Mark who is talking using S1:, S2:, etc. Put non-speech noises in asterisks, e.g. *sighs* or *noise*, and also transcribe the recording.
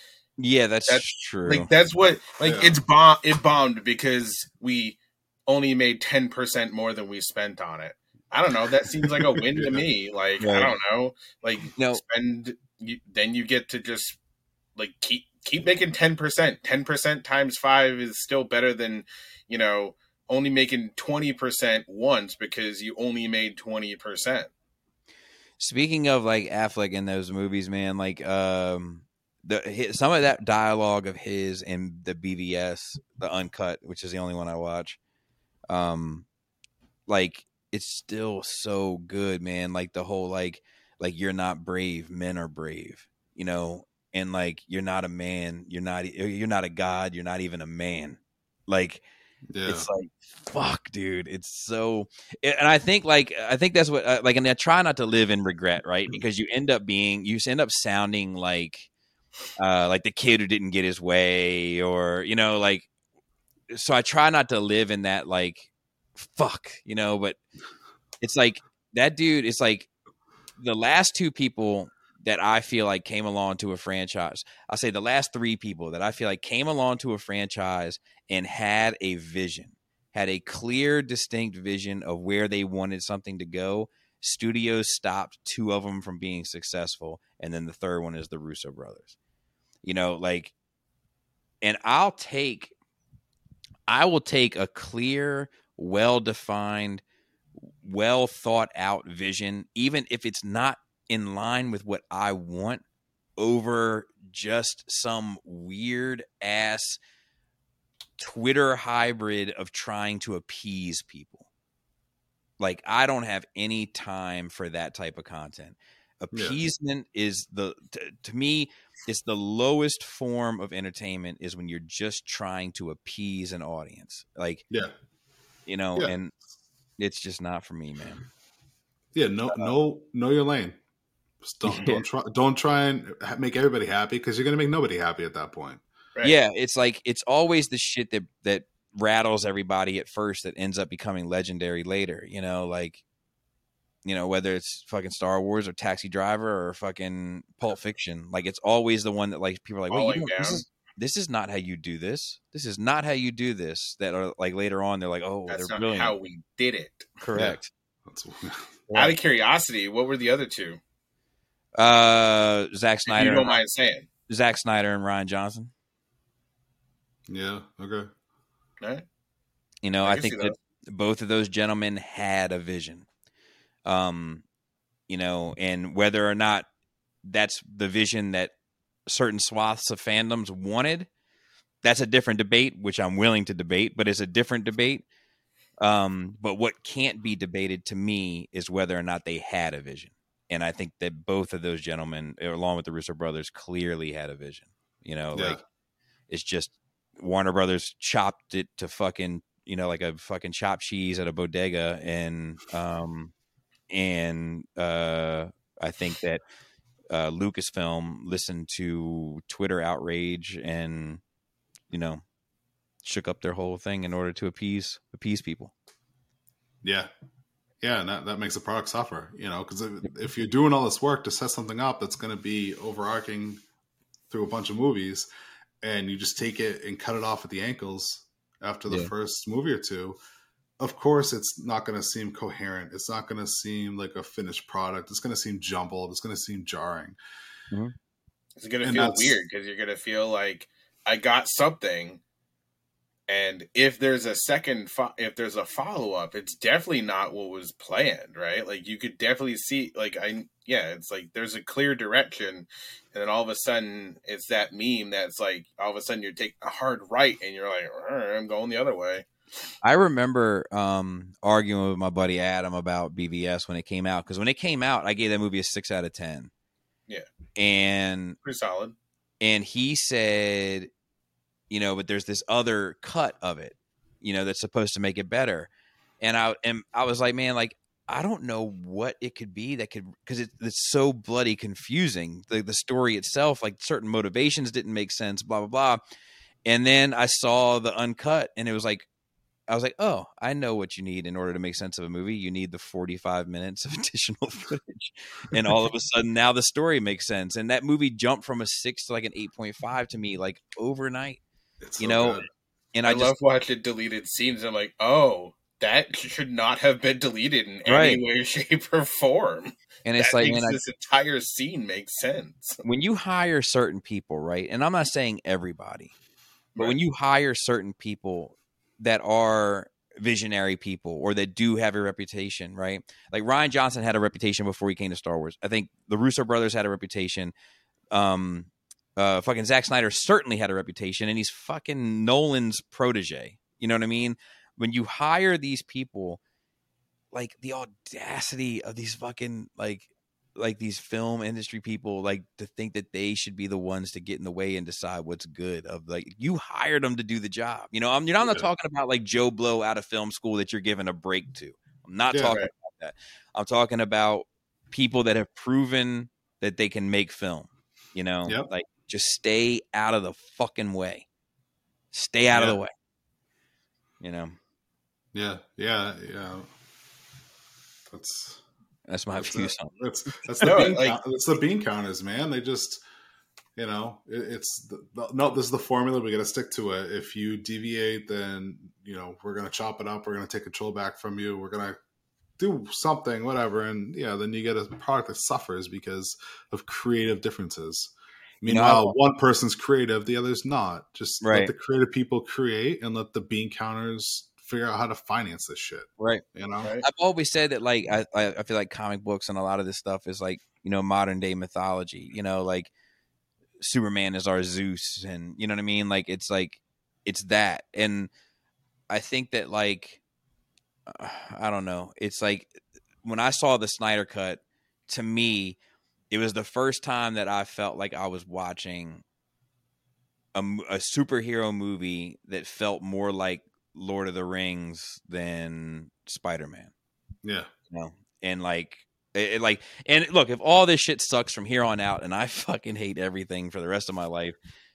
S1: Yeah, that's,
S2: That's-
S1: true.
S2: like that's what like
S3: Yeah.
S2: it's bomb. It bombed because we only made ten percent more than we spent on it. I don't know. That seems like a win to *laughs* me. Like I don't know. Like
S1: no,
S2: spend you, then you get to just like keep keep making 10% 10% times 5 is still better than you know only making 20% once because you only made 20%
S1: Speaking of like Affleck in those movies, man, like um the his, some of that dialogue of his in the BVS, the uncut, which is the only one I watch, um, like it's still so good, man. Like the whole like like you're not brave, men are brave, you know, and like you're not a man, you're not you're not a god, you're not even a man, like
S3: yeah.
S1: it's like fuck dude it's so and i think like i think that's what uh, like and i try not to live in regret right because you end up being you end up sounding like uh like the kid who didn't get his way or you know like so i try not to live in that like fuck you know but it's like that dude it's like the last two people that i feel like came along to a franchise i'll say the last three people that i feel like came along to a franchise and had a vision, had a clear, distinct vision of where they wanted something to go. Studios stopped two of them from being successful, and then the third one is the Russo brothers. You know, like, and I'll take, I will take a clear, well defined, well thought out vision, even if it's not in line with what I want, over just some weird ass Twitter hybrid of trying to appease people. Like I don't have any time for that type of content.
S3: Yeah.
S1: Appeasement is the to, to me it's the lowest form of entertainment is when you're just trying to appease an audience. Like,
S3: yeah.
S1: you know,
S3: Yeah.
S1: and it's just not for me, man.
S3: Yeah, no, uh, no, know your lane. Just don't,
S1: Yeah.
S3: don't *laughs* try, don't try and make everybody happy because you're gonna make nobody happy at that point.
S2: right
S1: Yeah, it's like it's always the shit that that rattles everybody at first that ends up becoming legendary later. You know, like you know whether it's fucking Star Wars or Taxi Driver or fucking Pulp Fiction. Like it's always the one that like people are like, wait, you
S2: Falling
S1: this is this is not how you do this. This is not how you do this. That are like later on they're like, oh,
S2: that's
S1: they're
S2: not
S1: brilliant.
S2: how we did it
S1: Correct.
S3: That's,
S2: out of *laughs* curiosity what were the other two
S1: Uh, Zack
S2: if
S1: Snyder,
S2: you don't mind saying
S1: Zack Snyder and Rian Johnson.
S3: yeah, okay.
S2: right?
S1: You know,
S2: I
S1: I, think
S2: see
S1: that both of those gentlemen had a vision. Um, you know, and whether or not that's the vision that certain swaths of fandoms wanted, that's a different debate, which I'm willing to debate, but it's a different debate. Um, but what can't be debated to me is whether or not they had a vision. And I think that both of those gentlemen, along with the Russo brothers, clearly had a vision. You know,
S3: Yeah.
S1: like it's just Warner Brothers chopped it to fucking, you know, like a fucking chopped cheese at a bodega, and um, and uh, I think that uh, Lucasfilm listened to Twitter outrage and you know shook up their whole thing in order to appease appease people.
S3: Yeah. Yeah, and that, that makes the product suffer, you know, because if, if you're doing all this work to set something up that's going to be overarching through a bunch of movies, and you just take it and cut it off at the ankles after the
S1: Yeah.
S3: first movie or two, of course it's not going to seem coherent. It's not going to seem like a finished product. It's going to seem jumbled. It's going to seem jarring. Mm-hmm.
S2: It's gonna feel weird because you're gonna feel like I got something, and if there's a second, fo- if there's a follow up, it's definitely not what was planned, right? Like you could definitely see, like I, yeah, it's like there's a clear direction, and then all of a sudden it's that meme that's like all of a sudden you're taking a hard right, and you're like, I'm going the other way.
S1: I remember um, arguing with my buddy Adam about BVS when it came out because when it came out, I gave that movie a six out of ten.
S2: Yeah.
S1: and
S2: Pretty solid.
S1: and he said, you know, but there's this other cut of it, you know, that's supposed to make it better. And I and I was like, man, like I don't know what it could be that could because it, it's so bloody confusing. The the story itself, like certain motivations didn't make sense, blah blah blah. And then I saw the uncut, and it was like. I was like, oh, I know what you need in order to make sense of a movie. You need the 45 minutes of *laughs* additional footage. And all of a sudden, now the story makes sense. And that movie jumped from a six to like an 8.5 to me, like overnight.
S3: It's
S1: You
S3: so
S1: know,
S3: good.
S1: And
S2: I,
S1: I, just,
S2: love watching deleted scenes. I'm like, oh, that *laughs* should not have been deleted in
S1: Right.
S2: any way, *laughs* shape, or form.
S1: and it's
S2: that
S1: like,
S2: makes
S1: man, I,
S2: this entire scene makes sense. *laughs*
S1: when you hire certain people, right? And I'm not saying everybody, but
S2: Right.
S1: when you hire certain people that are visionary people or that do have a reputation, right? Like Rian Johnson had a reputation before he came to Star Wars. I think the Russo brothers had a reputation. Um, uh, fucking Zack Snyder certainly had a reputation, and he's fucking Nolan's protege. You know what I mean? When you hire these people, like the audacity of these fucking like like these film industry people like to think that they should be the ones to get in the way and decide what's good of like you hired them to do the job you know i'm, you know, I'm not talking about like joe blow out of film school that you're giving a break to i'm not
S3: Yeah,
S1: talking
S2: right.
S1: about that i'm talking about people that have proven that they can make film you know
S3: Yep.
S1: like just stay out of the fucking way stay out of the way you know
S3: Yeah, yeah, yeah. That's
S1: that's my
S3: That's
S1: views
S3: it.
S1: on.
S3: That's that's the
S2: No,
S3: bean
S2: like-
S3: count, that's the bean counters, man. They just you know it, it's the, the, no. This is the formula. We got to stick to it. If you deviate, then you know we're gonna chop it up. We're gonna take control back from you. We're gonna do something, whatever, and yeah, then you get a product that suffers because of creative differences.
S1: You know,
S3: Meanwhile, one person's creative, the other's not. Just
S1: Right.
S3: let the creative people create, and let the bean counters figure out how to finance this shit.
S1: right
S3: You know,
S2: Right?
S1: I've always said that like I, I I feel like comic books and a lot of this stuff is like you know modern day mythology. You know, like Superman is our Zeus, and you know what I mean. Like it's like it's that, and I think that like *sighs* I don't know. It's like when I saw the Snyder cut, to me, it was the first time that I felt like I was watching a superhero movie that felt more like Lord of the Rings than Spider Man
S3: yeah,
S1: you know and like it, it, like and look if all this shit sucks from here on out and i *laughs* fucking hate everything for the rest of my life